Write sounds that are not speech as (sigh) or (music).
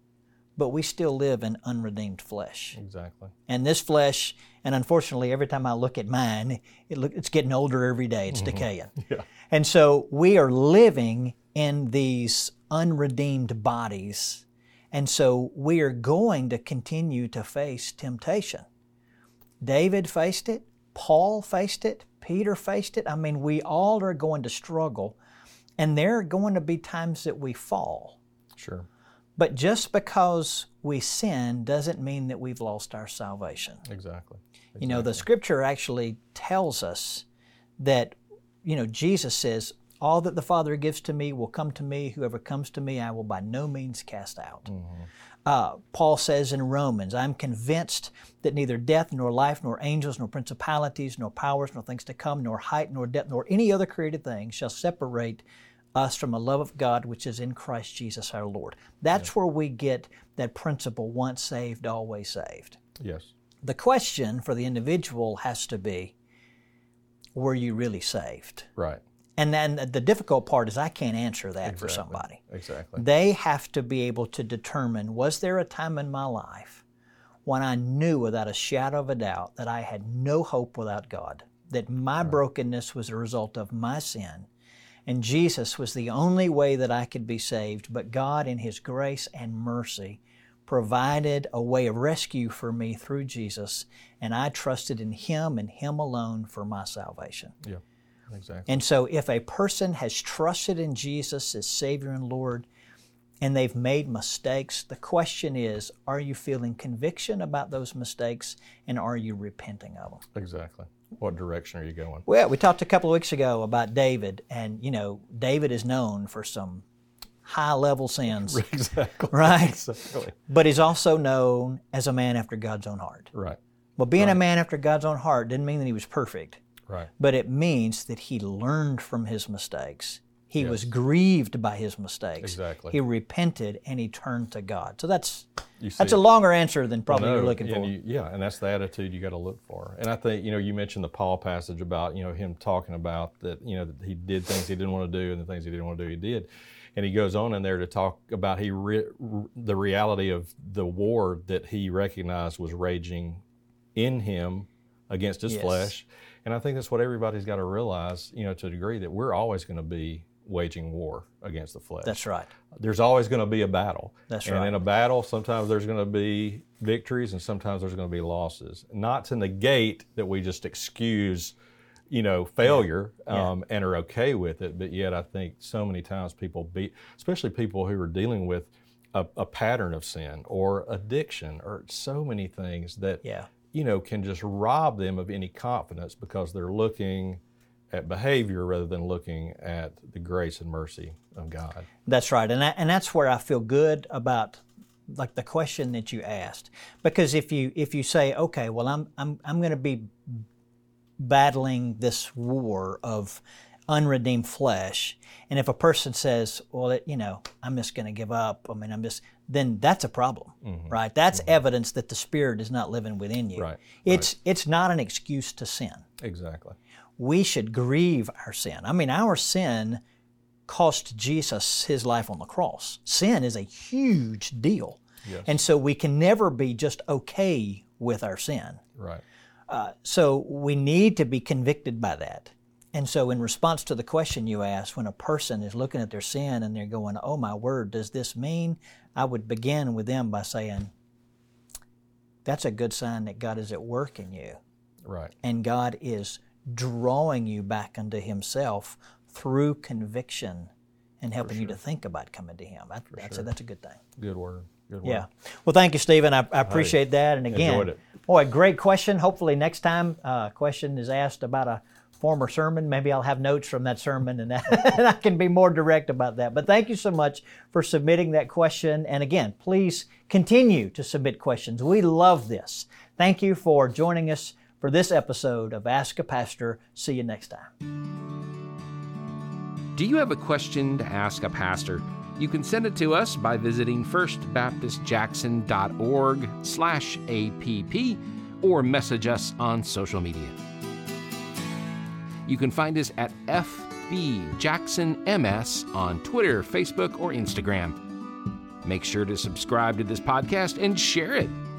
but we still live in unredeemed flesh. Exactly. And this flesh, and unfortunately, every time I look at mine, it look, it's getting older every day. It's mm-hmm. decaying. (laughs) Yeah. And so we are living in these unredeemed bodies. And so we are going to continue to face temptation. David faced it, Paul faced it, Peter faced it. I mean, we all are going to struggle. And there are going to be times that we fall. Sure. But just because we sin doesn't mean that we've lost our salvation. Exactly. You know, the scripture actually tells us that, you know, Jesus says, All that the Father gives to me will come to me. Whoever comes to me, I will by no means cast out. Uh, Paul says in Romans, I'm convinced that neither death, nor life, nor angels, nor principalities, nor powers, nor things to come, nor height, nor depth, nor any other created thing shall separate us from the love of God which is in Christ Jesus our Lord. That's where we get that principle once saved, always saved. Yes. The question for the individual has to be were you really saved? Right. And then the difficult part is I can't answer that for somebody. Exactly. They have to be able to determine was there a time in my life when I knew without a shadow of a doubt that I had no hope without God, that my brokenness was a result of my sin, and Jesus was the only way that I could be saved, but God, in His grace and mercy, provided a way of rescue for me through Jesus, and I trusted in Him and Him alone for my salvation. Yeah. Exactly. And so, if a person has trusted in Jesus as Savior and Lord and they've made mistakes, the question is are you feeling conviction about those mistakes and are you repenting of them? Exactly. What direction are you going? Well, we talked a couple of weeks ago about David, and you know, David is known for some high level sins, (laughs) Exactly. right? Exactly. But he's also known as a man after God's own heart. Right. Well, being a man after God's own heart didn't mean that he was perfect. Right. but it means that he learned from his mistakes. He was grieved by his mistakes. Exactly. He repented and he turned to God. So that's that's a longer answer than probably No, you're looking for. you- yeah, and that's the attitude you got to look for. And I think you know you mentioned the Paul passage about you know him talking about that you know that he did things he didn't want to do and the things he didn't want to do he did, and he goes on in there to talk about he re- the reality of the war that he recognized was raging in him against his Yes. flesh, and I think that's what everybody's got to realize you know to a degree that we're always going to be waging war against the flesh that's right. there's always going to be a battle. That's and right. in a battle, sometimes there's going to be victories and sometimes there's going to be losses. Not to negate that we just excuse, you know, failure um, and are okay with it, but yet I think so many times people be, especially people who are dealing with a, a pattern of sin or addiction or so many things that Yeah. you know, can just rob them of any confidence because they're looking at behavior rather than looking at the grace and mercy of God. That's right, and that, and that's where I feel good about like the question that you asked because if you if you say okay well i'm i'm i'm going to be battling this war of unredeemed flesh and if a person says well it, you know i'm just going to give up i mean i'm just then that's a problem mm-hmm. right that's mm-hmm. evidence that the spirit is not living within you right it's right. it's not an excuse to sin exactly we should grieve our sin i mean our sin cost Jesus his life on the cross. Sin is a huge deal. Yes. And so we can never be just okay with our sin. Right. Uh, so we need to be convicted by that. And so, in response to the question you asked, when a person is looking at their sin and they're going, Oh my word, does this mean? I would begin with them by saying, That's a good sign that God is at work in you. Right. And God is drawing you back unto Himself through conviction and helping sure. you to think about coming to Him. That, that's, sure. a, that's a good thing. Good word. Good word. Yeah. Well, thank you, Stephen. I, I appreciate that. And again, boy, great question. Hopefully, next time a uh, question is asked about a former sermon, maybe I'll have notes from that sermon and, that, (laughs) and I can be more direct about that. But thank you so much for submitting that question. And again, please continue to submit questions. We love this. Thank you for joining us for this episode of Ask a Pastor. See you next time. Do you have a question to ask a pastor? You can send it to us by visiting firstbaptistjackson.org slash APP or message us on social media. You can find us at FBJacksonMS on Twitter, Facebook, or Instagram. Make sure to subscribe to this podcast and share it.